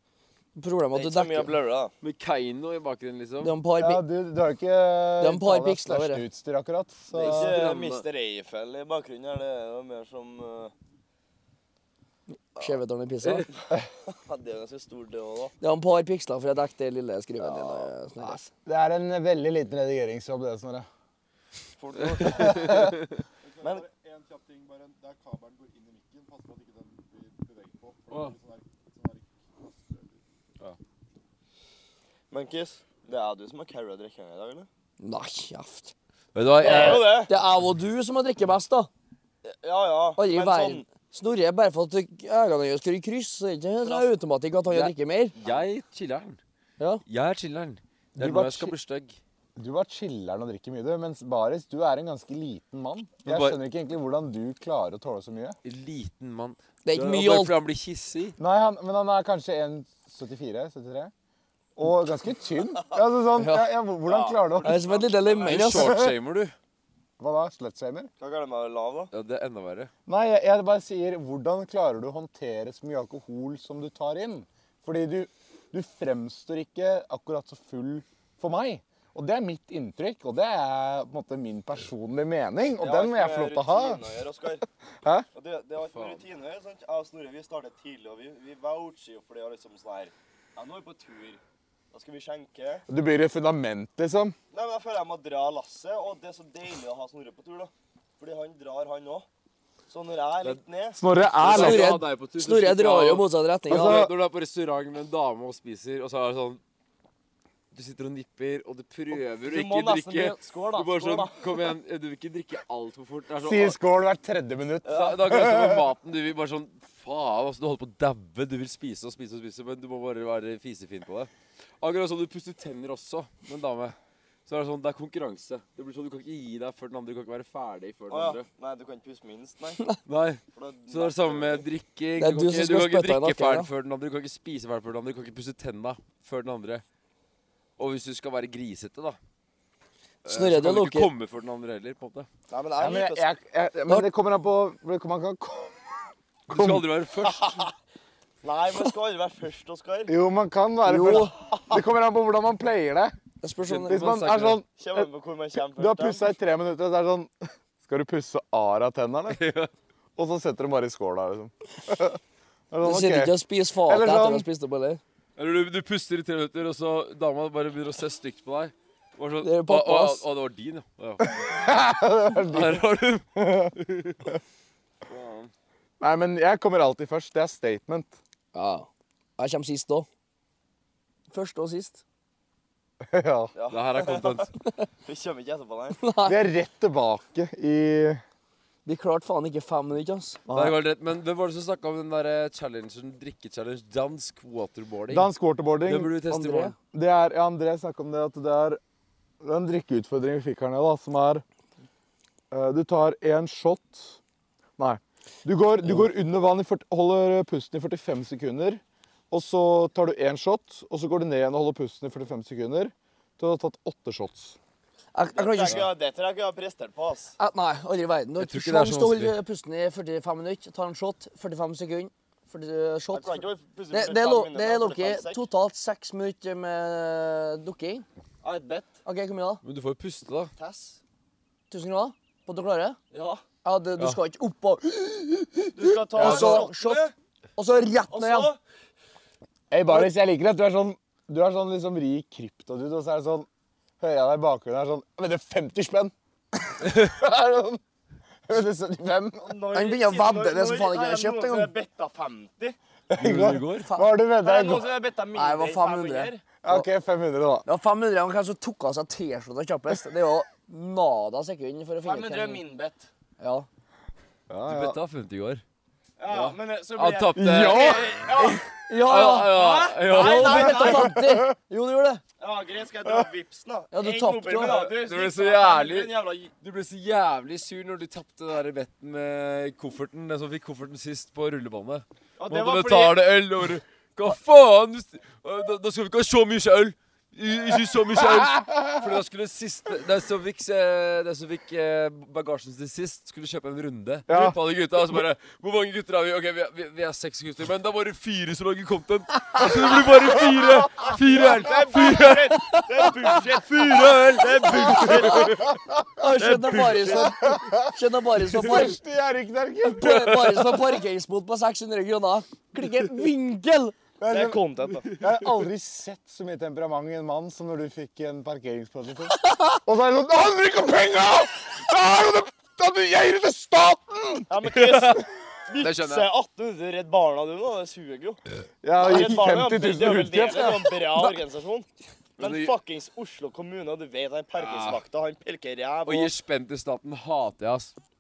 Problemet er Det er at du ikke så mye å dekker blurre, da. Med Keino i bakgrunnen, liksom. Det er en par Ja, bi... du, du har jo ikke Det er en par Italias piksler, største bare. utstyr akkurat. Så Det er ja, ikke Stranda. Mr. Eiffel i bakgrunnen her, det er jo mer som eh, Skjevhetene i pizza. ja, Det er jo ganske stor det òg, da. Det er en par piksler for å dekke det lille skriven din. eh, Snorres. det er en veldig liten redigeringsjobb, det, Snorre. Fort gjort. Men En kjapp ting, bare der kabelen går inn i mikken, pass på at ikke den blir beveget på. Å. for det blir sånn der- sånn der- Men Kiss, det er du som har carried drikkinga i dag, eller? Nei, kjeft. Vet du Eh. hva, Det er jo jeg, det. Det er jeg og du som har drukket mest, da. Ja, ja. Aldri i Men verden. sånn, Snorre, bare for at øynene hans skal i kryss, så er det ikke sånn automatikk at han Ja. drikker mer. jeg er chiller'n. Ja. Jeg er chiller'n. Det Du er bare nå jeg skal bli stygg. Du bare chiller'n og drikker mye, du. Mens Baris, du er en ganske liten mann. Jeg bare- skjønner ikke egentlig hvordan du klarer å tåle så mye. Liten mann. Det er ikke Og mye bare alt. fordi han blir hissig. Nei, han, men han er kanskje 1,74-73. Og ganske tynn. Altså sånn, ja, ja, hvordan klarer du å Jeg er som et lite lemen, Du altså. shortshamer, du. Hva da? Slutshamer? Hva kaller du meg lav, da? Ja, det er enda verre. Nei, jeg, jeg bare sier hvordan klarer du å håndtere så mye alkohol som du tar inn? Fordi du, du fremstår ikke akkurat så full for meg. Og det er mitt inntrykk, og det er på en måte min personlige mening. Og Det altså. har den må jeg ikke få lov med til å ha. rutine å gjøre, Oskar. Hæ? Og det, det har ikke med rutine å gjøre. sant? Jeg og Snorre vi starter tidlig, og vi, vi voucher jo for det. og liksom sånn her. Ja, nå er vi på tur. Da skal vi skjenke. Du blir et fundament, liksom. Nei, men Jeg føler jeg må dra lasset, og det er så deilig å ha Snorre på tur. da. Fordi han drar, han òg. Så når jeg er litt ned Snorre er Snorre- litt Jeg skal ha deg på tur, så Snorre slipper jeg drar jo å- motsatt retning. Ja, da. Når du er på restaurant med en dame og spiser, og så er det sånn Du sitter og nipper, og du prøver å Du må ikke nesten drikke. bli- Skål, da. Du bare Skål, sånn da. Kom igjen, du vil ikke drikke altfor fort. altså, Det er Sier sånn, skål hvert tredje minutt. da, da kan du stå på maten. Du vil bare sånn Faen, altså, du holder på å daue. Du vil spise og spise og spise, men du må bare være fisefin på det. Akkurat sånn du puster tenner også med en dame. Så er det sånn, det er konkurranse. Det blir sånn, Du kan ikke gi deg før den andre. Du kan ikke være ferdig Å før den ja. andre. Nei, du kan ikke puste minst, nei. Nei. For da- Så det er det samme med drikking. Det er du Du kan som ikke, du skal kan ikke spytte deg i drikke nakken, ferdig da. før den andre, du kan ikke spise ferdig før den andre, du kan ikke pusse tenna før den andre. Og hvis du skal være grisete, da, eh, Snorre, det så kan du ikke lukker. komme før den andre heller. på en måte. Nei, men Ja, jeg men, jeg, liker å jeg, jeg, men det kommer an på Man kan Du skal aldri være først. Nei, men skal aldri være først, Oskar. Jo, man kan være Jo. først. Det kommer an på hvordan man player det. Det spørs om Hvis Man man sa er ikke sånn Kommer an på hvor man kommer Du først. har da. pussa i tre minutter, så er det sånn Skal du pusse ar av tennene? Og så setter du bare i skåla, liksom. Det er Du sånn, sitter ok. ikke og spiser fatet Eller etter at du sånn- har spist opp, eller? Eller du, du puster i tre minutter, og så dama bare begynner å se stygt på deg. Bare sånn, Det er å, pappa, å, ass. å, det var din, ja. Å, ja. Her har du Nei, men jeg kommer alltid først. Det er statement. Ja. Jeg kommer sist òg. Først og sist. Ja. Det her er content. Vi kommer ikke etterpå, nei. Vi er rett tilbake i Vi klarte faen ikke fem minutter, ass. Det er helt rett. Men hvem var det som snakka om den der eh, challengen, drikke-challenge, dansk waterboarding? dansk Det waterboarding. burde du teste i André? morgen. Det er, ja, André snakka om det, at det er det er en drikkeutfordring vi fikk her nede, da, som er eh, Du tar én shot Nei. Du går, du går under vann, i 40, holder pusten i 45 sekunder. Og så tar du én shot, og så går du ned igjen og holder pusten i 45 sekunder. Du har tatt åtte shots. Jeg, jeg kan Det ikke tror jeg ikke jeg har prestert på, ass. Eh, Nei, aldri i verden. Du har ikke Jeg tror ikke det er sjans så til sånn å holde pusten i 45 minutter. Ta en shot, 45 sekunder. 40 Jeg shot. kan ikke holde pusten Det, for det, fem lå- minutter, det jeg har lukket 45 sek. totalt seks minutter med dukking. Jeg har et bett. OK, hvor mye da? Men du får jo puste, da. Tess. 1000 kroner? På at du klarer? Ja. Ja, det, du skal ikke opp og Du skal ta Og så shottene, shot. Og så rett Og ned så igjen. Hey, Baris, jeg liker at du er sånn Du er sånn liksom rik kryptodude, og så er det sånn Hører jeg deg i bakgrunnen her sånn Men det er 50 spenn! Det er sånn, «Men det er 75. når- Han begynner å vedde det som når- faen ikke jeg er det kjøpte noen engang. som er betta 50. Gjorde du det i går? Hva har du med Er det deg? i noen går? som er betta mindre Nei, det var enn 500. OK, 500, da. Det var 500 av hvem som tok av seg T-skjorta kjappest. Det er jo nada sekund for å finne ut 500 er hvem- min bett. Ja. Du betta 50 i går. Ja, men eh, så blir Han jeg tapte Ja, Ja, ja. ja, ja. Nei, nei, dette tapte jeg. Jo, du gjorde det. Ja, greit, skal jeg dra vipsen, da? Ja, du En tapte nobel jo. med da, Det ble Stikk, så da. jævlig. Den jævla gi- Du ble så jævlig sur når du tapte den der betten med kofferten. Den som fikk kofferten sist på rullebandet. Ja, Måtte det var fordi betale øl. Og du, hva faen? Du- Da, da skal vi ikke ha så mye øl! I- Ikke så mye øl! For da skulle siste Den som fikk, eh, den som fikk eh, bagasjen til sist, skulle kjøpe en runde. Ja. Gruppa av de gutta, og så bare Hvor mange gutter er vi? Ok, vi er, vi, vi er seks gutter. Men det er bare fire som lager content. Så det blir bare fire! Fire øl! Fire øl! Det er bullshit! Fire øl! Jeg skjønner bare som Skjønner bare som par- Første gjerrigknerken! Bare som parkeringsbot på 600 kroner. Klikke vinkel! Jeg Det har er content, da. jeg har aldri sett så mye temperament i en mann som når du fikk en parkeringsposisjon. Og så er det sånn Det handler ikke om penga! Det er jo det at du gir det til staten! Ja, men Chris, Det skjønner se jeg. 1800 Redd Barna du nå, det suger jo. Jeg Redd gikk Barna 50 000 det er vel det, utgift. det er jo en bra organisasjon. Men Men det- fuckings Oslo kommune, og du vet han parkeringsvakta, han pilker ræv Å og gi spenn til staten hater jeg, ass.